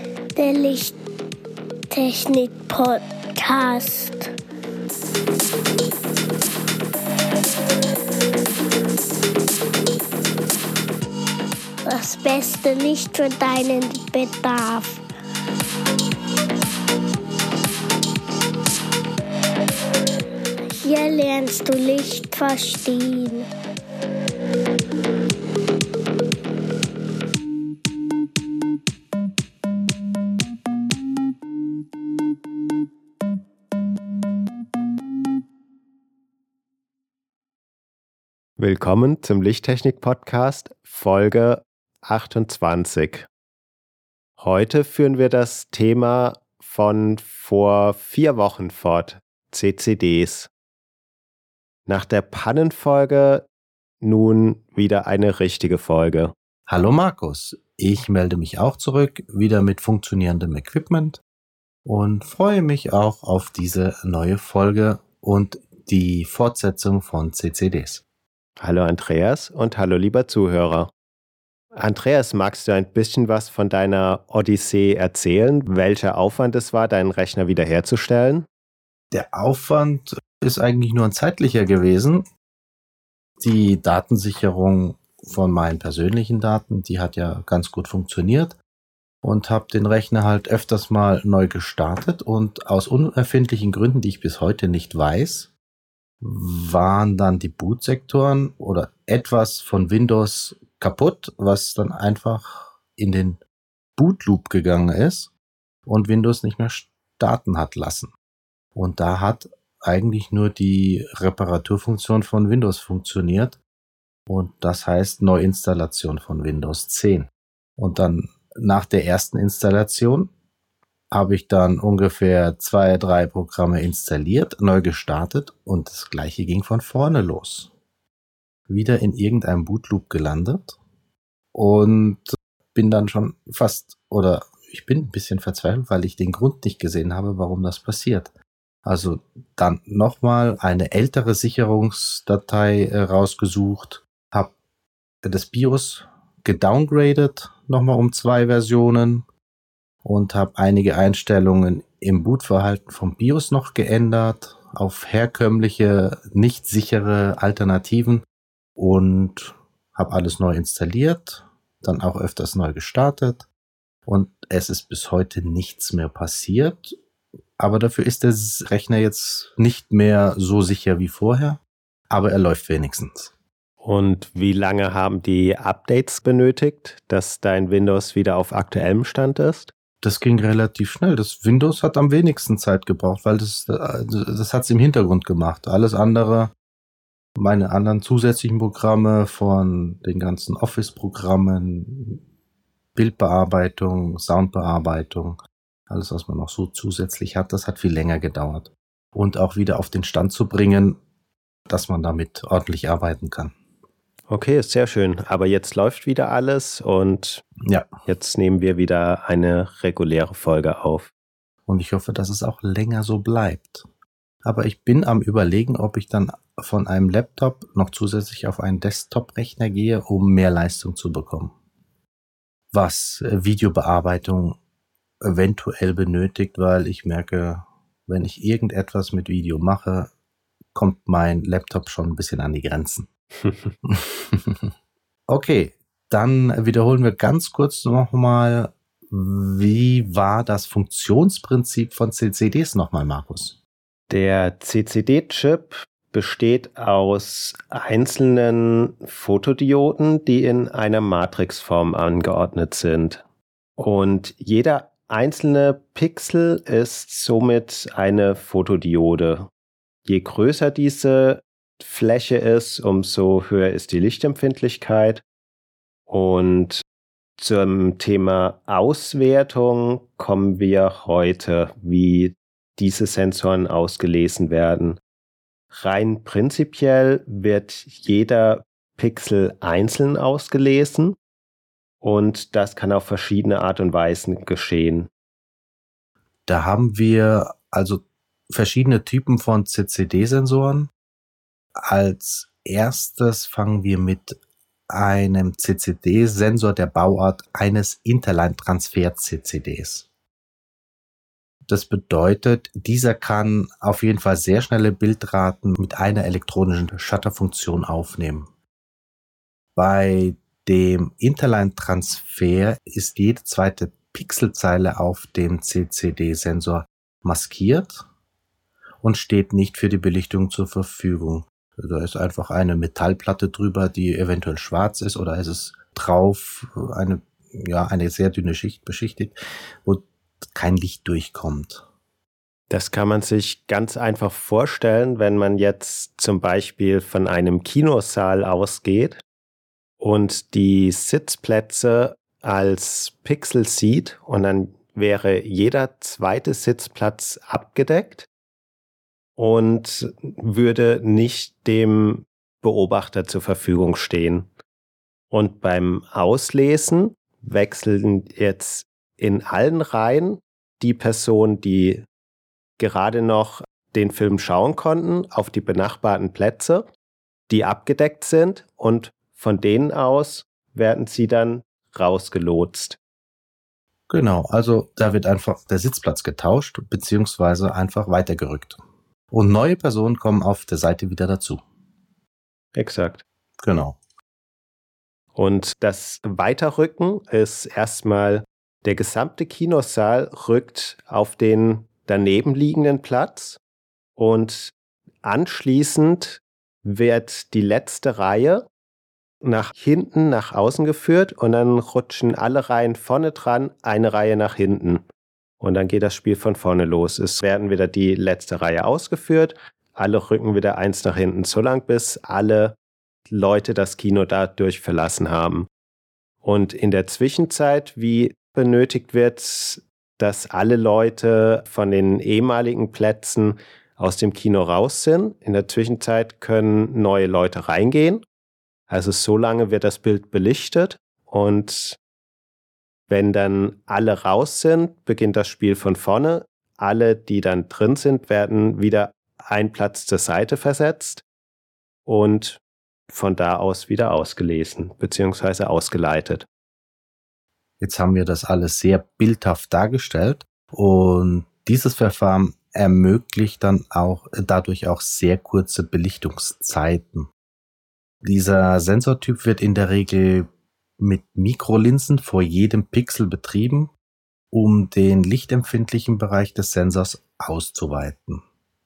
der Lichttechnik-Podcast. Das Beste Licht für deinen Bedarf. Hier lernst du Licht verstehen. Willkommen zum Lichttechnik-Podcast Folge 28. Heute führen wir das Thema von vor vier Wochen fort, CCDs. Nach der Pannenfolge nun wieder eine richtige Folge. Hallo Markus, ich melde mich auch zurück, wieder mit funktionierendem Equipment und freue mich auch auf diese neue Folge und die Fortsetzung von CCDs. Hallo Andreas und hallo lieber Zuhörer. Andreas, magst du ein bisschen was von deiner Odyssee erzählen, welcher Aufwand es war, deinen Rechner wiederherzustellen? Der Aufwand ist eigentlich nur ein zeitlicher gewesen. Die Datensicherung von meinen persönlichen Daten, die hat ja ganz gut funktioniert und habe den Rechner halt öfters mal neu gestartet und aus unerfindlichen Gründen, die ich bis heute nicht weiß, waren dann die Bootsektoren oder etwas von Windows kaputt, was dann einfach in den Bootloop gegangen ist und Windows nicht mehr starten hat lassen. Und da hat eigentlich nur die Reparaturfunktion von Windows funktioniert. Und das heißt Neuinstallation von Windows 10. Und dann nach der ersten Installation habe ich dann ungefähr zwei, drei Programme installiert, neu gestartet und das gleiche ging von vorne los. Wieder in irgendeinem Bootloop gelandet und bin dann schon fast oder ich bin ein bisschen verzweifelt, weil ich den Grund nicht gesehen habe, warum das passiert. Also dann nochmal eine ältere Sicherungsdatei äh, rausgesucht, habe das BIOS gedowngradet, nochmal um zwei Versionen, und habe einige Einstellungen im Bootverhalten vom BIOS noch geändert auf herkömmliche, nicht sichere Alternativen und habe alles neu installiert, dann auch öfters neu gestartet und es ist bis heute nichts mehr passiert. Aber dafür ist der Rechner jetzt nicht mehr so sicher wie vorher, aber er läuft wenigstens. Und wie lange haben die Updates benötigt, dass dein Windows wieder auf aktuellem Stand ist? Das ging relativ schnell. Das Windows hat am wenigsten Zeit gebraucht, weil das, das hat es im Hintergrund gemacht. Alles andere, meine anderen zusätzlichen Programme von den ganzen Office-Programmen, Bildbearbeitung, Soundbearbeitung, alles, was man noch so zusätzlich hat, das hat viel länger gedauert. Und auch wieder auf den Stand zu bringen, dass man damit ordentlich arbeiten kann. Okay, ist sehr schön. Aber jetzt läuft wieder alles und ja. jetzt nehmen wir wieder eine reguläre Folge auf. Und ich hoffe, dass es auch länger so bleibt. Aber ich bin am Überlegen, ob ich dann von einem Laptop noch zusätzlich auf einen Desktop-Rechner gehe, um mehr Leistung zu bekommen. Was äh, Videobearbeitung eventuell benötigt, weil ich merke, wenn ich irgendetwas mit Video mache, kommt mein Laptop schon ein bisschen an die Grenzen. okay, dann wiederholen wir ganz kurz nochmal, wie war das Funktionsprinzip von CCDs nochmal, Markus? Der CCD-Chip besteht aus einzelnen Fotodioden, die in einer Matrixform angeordnet sind. Und jeder einzelne Pixel ist somit eine Fotodiode. Je größer diese Fläche ist, umso höher ist die Lichtempfindlichkeit. Und zum Thema Auswertung kommen wir heute, wie diese Sensoren ausgelesen werden. Rein prinzipiell wird jeder Pixel einzeln ausgelesen und das kann auf verschiedene Art und Weisen geschehen. Da haben wir also verschiedene Typen von CCD-Sensoren. Als erstes fangen wir mit einem CCD-Sensor der Bauart eines Interline-Transfer-CCDs. Das bedeutet, dieser kann auf jeden Fall sehr schnelle Bildraten mit einer elektronischen Shutterfunktion aufnehmen. Bei dem Interline-Transfer ist jede zweite Pixelzeile auf dem CCD-Sensor maskiert und steht nicht für die Belichtung zur Verfügung. Da ist einfach eine Metallplatte drüber, die eventuell schwarz ist oder ist es drauf eine, ja, eine sehr dünne Schicht beschichtet, wo kein Licht durchkommt. Das kann man sich ganz einfach vorstellen, wenn man jetzt zum Beispiel von einem Kinosaal ausgeht und die Sitzplätze als Pixel sieht und dann wäre jeder zweite Sitzplatz abgedeckt und würde nicht dem Beobachter zur Verfügung stehen. Und beim Auslesen wechseln jetzt in allen Reihen die Personen, die gerade noch den Film schauen konnten, auf die benachbarten Plätze, die abgedeckt sind und von denen aus werden sie dann rausgelotst. Genau, also da wird einfach der Sitzplatz getauscht beziehungsweise einfach weitergerückt. Und neue Personen kommen auf der Seite wieder dazu. Exakt. Genau. Und das Weiterrücken ist erstmal, der gesamte Kinosaal rückt auf den daneben liegenden Platz und anschließend wird die letzte Reihe nach hinten nach außen geführt und dann rutschen alle Reihen vorne dran, eine Reihe nach hinten. Und dann geht das Spiel von vorne los. Es werden wieder die letzte Reihe ausgeführt, alle rücken wieder eins nach hinten, so lang bis alle Leute das Kino dadurch verlassen haben. Und in der Zwischenzeit, wie benötigt wird, dass alle Leute von den ehemaligen Plätzen aus dem Kino raus sind. In der Zwischenzeit können neue Leute reingehen. Also so lange wird das Bild belichtet und wenn dann alle raus sind, beginnt das Spiel von vorne. Alle, die dann drin sind, werden wieder ein Platz zur Seite versetzt und von da aus wieder ausgelesen bzw. ausgeleitet. Jetzt haben wir das alles sehr bildhaft dargestellt und dieses Verfahren ermöglicht dann auch dadurch auch sehr kurze Belichtungszeiten. Dieser Sensortyp wird in der Regel mit Mikrolinsen vor jedem Pixel betrieben, um den lichtempfindlichen Bereich des Sensors auszuweiten.